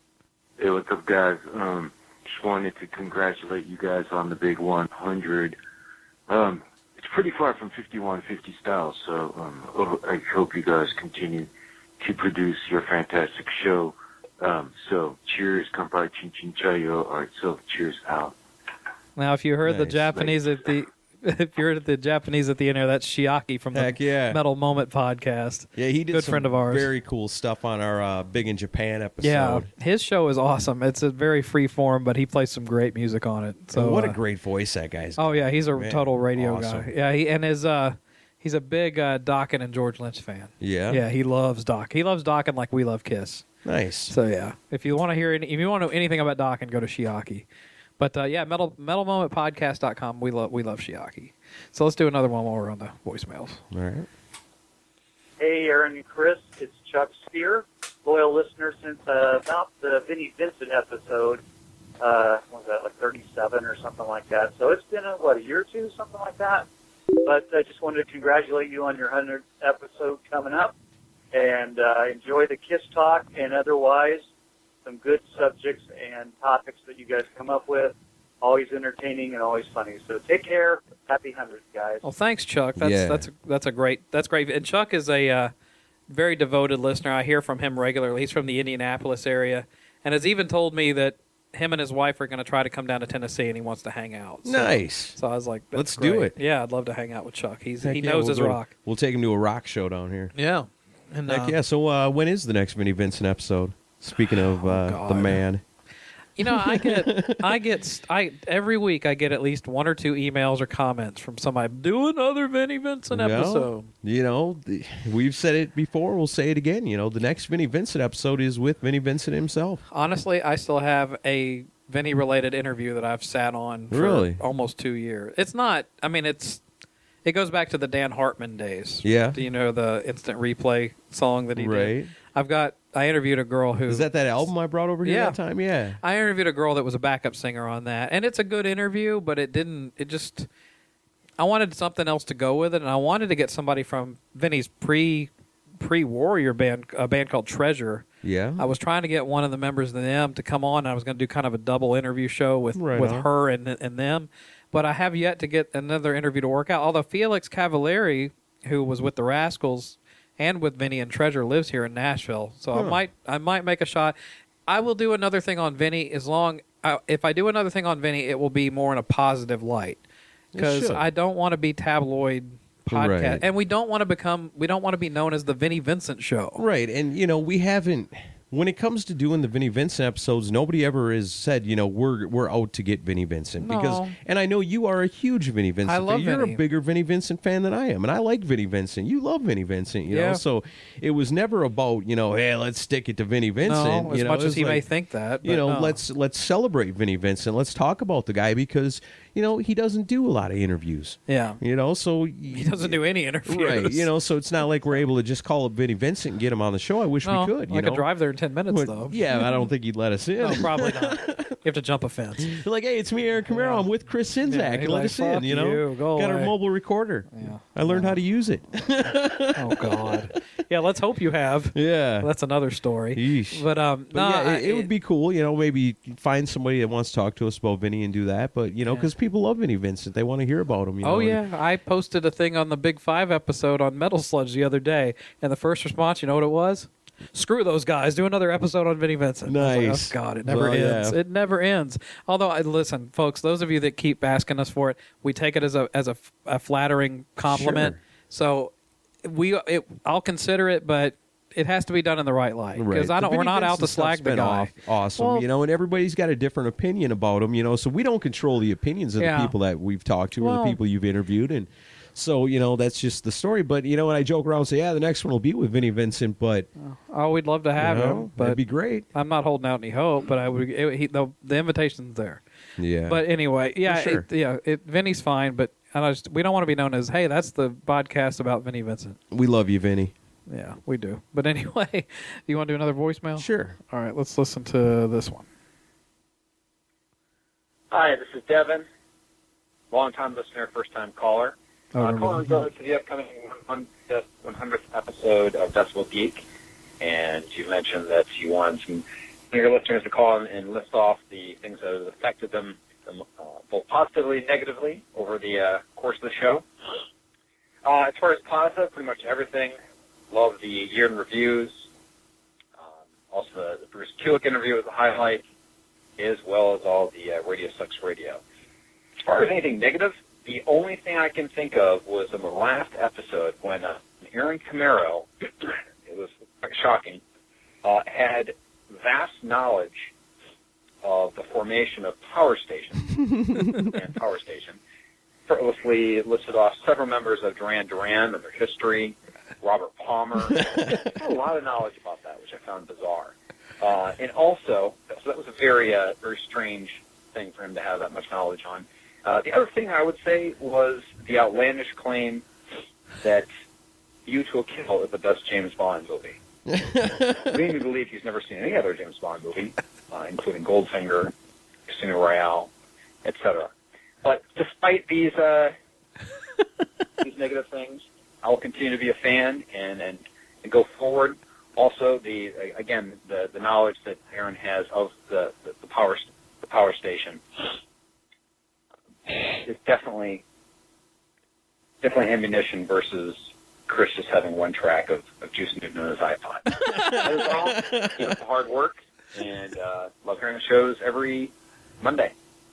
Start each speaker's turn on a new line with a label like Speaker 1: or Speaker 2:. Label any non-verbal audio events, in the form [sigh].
Speaker 1: Hey, what's up, guys? Um, just wanted to congratulate you guys on the big 100. Um, it's pretty far from 5150 Styles, so um, oh, I hope you guys continue to produce your fantastic show. Um, so, cheers, kampai, chin chin chayo. All right, so cheers out.
Speaker 2: Now, if you heard the
Speaker 1: Nice.
Speaker 2: Japanese at the [laughs] if you heard the Japanese at the end there, that's Shiaki from the
Speaker 3: Heck yeah.
Speaker 2: Metal Moment podcast.
Speaker 3: Yeah, he did
Speaker 2: Good
Speaker 3: some
Speaker 2: friend of ours.
Speaker 3: Very cool stuff on our uh, Big in Japan episode.
Speaker 2: yeah, his show is awesome. It's a very free form, but he plays some great music on it. So
Speaker 3: And what
Speaker 2: uh,
Speaker 3: a great voice that guy's.
Speaker 2: Oh yeah, he's a
Speaker 3: Man,
Speaker 2: total radio
Speaker 3: awesome.
Speaker 2: guy. Yeah, he and his uh he's a big uh Dokken and George Lynch fan.
Speaker 3: Yeah.
Speaker 2: Yeah, he loves Doc. He loves Dokken like we love Kiss.
Speaker 3: Nice.
Speaker 2: So yeah, if you want to hear any, if you want to know anything about Dokken, go to Shiaki. But uh, yeah, metal metalmomentpodcast.com. We love we love Shiaki. So let's do another one while we're on the voicemails.
Speaker 3: All right.
Speaker 4: Hey, Aaron and Chris, it's Chuck Steer, loyal listener since uh, about the Vinnie Vincent episode. Uh, what was that like 37 or something like that? So it's been a, what a year or two, something like that. But I just wanted to congratulate you on your 100th episode coming up, and uh, enjoy the Kiss Talk and otherwise some good subjects and topics that you guys come up with. Always entertaining and always funny. So take care. Happy 100th, guys.
Speaker 2: Well, thanks, Chuck. That's
Speaker 3: Yeah.
Speaker 2: that's that's a great that's great. And Chuck is a uh, very devoted listener. I hear from him regularly. He's from the Indianapolis area, and has even told me that him and his wife are going to try to come down to Tennessee, and he wants to hang out. So-
Speaker 3: Nice.
Speaker 2: So I was like, that's
Speaker 3: Let's do
Speaker 2: great.
Speaker 3: it.
Speaker 2: Yeah, I'd love to hang out with Chuck. He's
Speaker 3: Heck
Speaker 2: he
Speaker 3: yeah,
Speaker 2: knows
Speaker 3: we'll
Speaker 2: his
Speaker 3: go to-
Speaker 2: rock.
Speaker 3: we'll take him to a rock show down here.
Speaker 2: Yeah, and
Speaker 3: Heck
Speaker 2: uh,
Speaker 3: yeah. So uh, when is the next Vinnie Vincent episode? Speaking of
Speaker 2: Oh,
Speaker 3: uh, the man.
Speaker 2: You know, I get, I get, st- I every week I get at least one or two emails or comments from somebody. Do another Vinnie Vincent
Speaker 3: Well,
Speaker 2: episode.
Speaker 3: You know, the, we've said it before. We'll say it again. You know, the next Vinnie Vincent episode is with Vinnie Vincent himself.
Speaker 2: Honestly, I still have a Vinny related interview that I've sat on for
Speaker 3: Really?
Speaker 2: almost two years. It's not. I mean, it's. It goes back to the Dan Hartman days.
Speaker 3: Yeah.
Speaker 2: Do you know the instant replay song that he
Speaker 3: Right.
Speaker 2: did? I've got. I interviewed a girl who
Speaker 3: Is that that album I brought over here
Speaker 2: Yeah.
Speaker 3: that time? Yeah.
Speaker 2: I interviewed a girl that was a backup singer on that, and it's a good interview, but it didn't. It just I wanted something else to go with it, and I wanted to get somebody from Vinny's pre pre Warrior band, a band called Treasure. [laughs]
Speaker 3: Yeah.
Speaker 2: I was trying to get one of the members of them to come on. And I was going to do kind of a double interview show with
Speaker 3: Right
Speaker 2: with
Speaker 3: on.
Speaker 2: her and and them, but I have yet to get another interview to work out. Although Felix Cavalieri, who was with the Rascals and with Vinny and Treasure, lives here in Nashville, so I
Speaker 3: Huh.
Speaker 2: might I might make a shot. I will do another thing on Vinny as long I, if I do another thing on Vinny, it will be more in a positive light
Speaker 3: It
Speaker 2: because
Speaker 3: should.
Speaker 2: I don't want to be tabloid podcast,
Speaker 3: Right.
Speaker 2: and we don't want to become we don't want to be known as the Vinny Vincent Show.
Speaker 3: Right. And, you know, we haven't. When it comes to doing the Vinnie Vincent episodes, nobody ever has said, you know, we're we're out to get Vinnie Vincent because,
Speaker 2: No.
Speaker 3: and I know you are a huge Vinnie Vincent.
Speaker 2: I
Speaker 3: fan.
Speaker 2: love
Speaker 3: You're
Speaker 2: Vinnie.
Speaker 3: a bigger Vinnie Vincent fan than I am, and I like Vinnie Vincent. You love Vinnie Vincent, you
Speaker 2: Yeah.
Speaker 3: know. So it was never about, you know, hey, let's stick it to Vinnie Vincent.
Speaker 2: No,
Speaker 3: you
Speaker 2: as
Speaker 3: know,
Speaker 2: much
Speaker 3: it
Speaker 2: as
Speaker 3: was
Speaker 2: he may
Speaker 3: like,
Speaker 2: think that,
Speaker 3: you
Speaker 2: but
Speaker 3: know,
Speaker 2: no.
Speaker 3: let's let's celebrate Vinnie Vincent. Let's talk about the guy because you know he doesn't do a lot of interviews.
Speaker 2: Yeah.
Speaker 3: you know, so
Speaker 2: He doesn't do any interviews.
Speaker 3: Right, you know, so it's not like we're able to just call up Vinnie Vincent and get him on the show. I wish
Speaker 2: No,
Speaker 3: we could. You
Speaker 2: I could
Speaker 3: know?
Speaker 2: drive there in 10 minutes,
Speaker 3: But-
Speaker 2: though. [laughs]
Speaker 3: Yeah, I don't think he'd let us in.
Speaker 2: No, probably not.
Speaker 3: [laughs]
Speaker 2: You have to jump a fence.
Speaker 3: They're like, hey, it's me, Eric Camaro. I'm with Chris Sinzak.
Speaker 2: Yeah, he'd
Speaker 3: let
Speaker 2: like,
Speaker 3: us in,
Speaker 2: "Fuck
Speaker 3: you know?
Speaker 2: you, go
Speaker 3: Got our
Speaker 2: away."
Speaker 3: mobile recorder. Yeah. I learned how to use it.
Speaker 2: Oh God. yeah, let's hope you have.
Speaker 3: Yeah.
Speaker 2: That's another story. But um,
Speaker 3: But
Speaker 2: no,
Speaker 3: yeah,
Speaker 2: I-
Speaker 3: it, it would be cool, you know, maybe find somebody that wants to talk to us about Vinny and do that. But, you know, because people love Vinny Vincent. They want to hear about him. You
Speaker 2: oh
Speaker 3: know, and-
Speaker 2: yeah, I posted a thing on the Big Five episode on Metal Sludge the other day, and the first response, you know what it was? Screw those guys! Do another episode on Vinnie Vincent. I was like,
Speaker 3: Nice.
Speaker 2: oh God, it never
Speaker 3: Well, yeah.
Speaker 2: ends. It never ends. Although, I, listen, folks, those of you that keep asking us for it, we take it as a as a, f- a flattering compliment.
Speaker 3: Sure.
Speaker 2: So, we it, I'll consider it, but it has to be done in the right light because
Speaker 3: Right.
Speaker 2: I don't.
Speaker 3: The
Speaker 2: We're
Speaker 3: Vinnie
Speaker 2: not out to
Speaker 3: Vincent
Speaker 2: slag
Speaker 3: stuff's
Speaker 2: the
Speaker 3: been
Speaker 2: guy.
Speaker 3: off- Awesome,
Speaker 2: Well-
Speaker 3: you know, and everybody's got a different opinion about him, you know, so we don't control the opinions of
Speaker 2: Yeah.
Speaker 3: the people that we've talked to or
Speaker 2: Well-
Speaker 3: the people you've interviewed, and So you know that's just the story. But you know, and I joke around and say, yeah, the next one will be with Vinnie Vincent, but
Speaker 2: Oh, we'd love to have
Speaker 3: know,
Speaker 2: him, but
Speaker 3: that'd be great.
Speaker 2: I'm not holding out any hope, but I would. It, he, the, the invitation's there.
Speaker 3: yeah,
Speaker 2: But anyway, yeah,
Speaker 3: For sure.
Speaker 2: it, yeah. It, Vinny's fine, but I just, we don't want to be known as, hey, that's the podcast about Vinny Vincent.
Speaker 3: we love you, Vinny.
Speaker 2: Yeah, we do. But [laughs] anyway, do you want to do another voicemail?
Speaker 3: Sure.
Speaker 2: All right, let's listen to this one.
Speaker 5: Hi, this is Devin, long-time listener, first-time caller.
Speaker 2: Oh,
Speaker 5: uh,
Speaker 2: remember.
Speaker 5: calling regarding to the upcoming 100th 100th episode of Decibel Geek, and you mentioned that you wanted some of your listeners to call in and list off the things that have affected them, them uh, both positively and negatively over the uh, course of the show. Uh, as far as positive, pretty much everything. Love the year in reviews. Um, also, the, the Bruce Kulick interview was a highlight as well as all the uh, Radio Sucks Radio. As far as anything negative, the only thing I can think of was in the last episode when uh, Aaron Camaro, [clears throat] it was quite shocking, uh, had vast knowledge of the formation of power stations and power station. Frivolously listed off several members of Duran Duran and their history, Robert Palmer. a lot of knowledge about that, which I found bizarre. Uh, and also, so that was a very, uh, very strange thing for him to have that much knowledge on. Uh, the other thing I would say was the outlandish claim that You to a Kill is the best James Bond movie. Leading me to believe he's never seen any other James Bond movie, uh, including Goldfinger, Casino Royale, etc. But despite these uh, these negative things, I will continue to be a fan and and, and go forward. Also, the again the, the knowledge that Aaron has of the, the, the power the power station is definitely definitely ammunition versus Chris just having one track of, of Juice Newton on his iPod. that is all. Keep up the hard work and uh, love hearing the shows every Monday.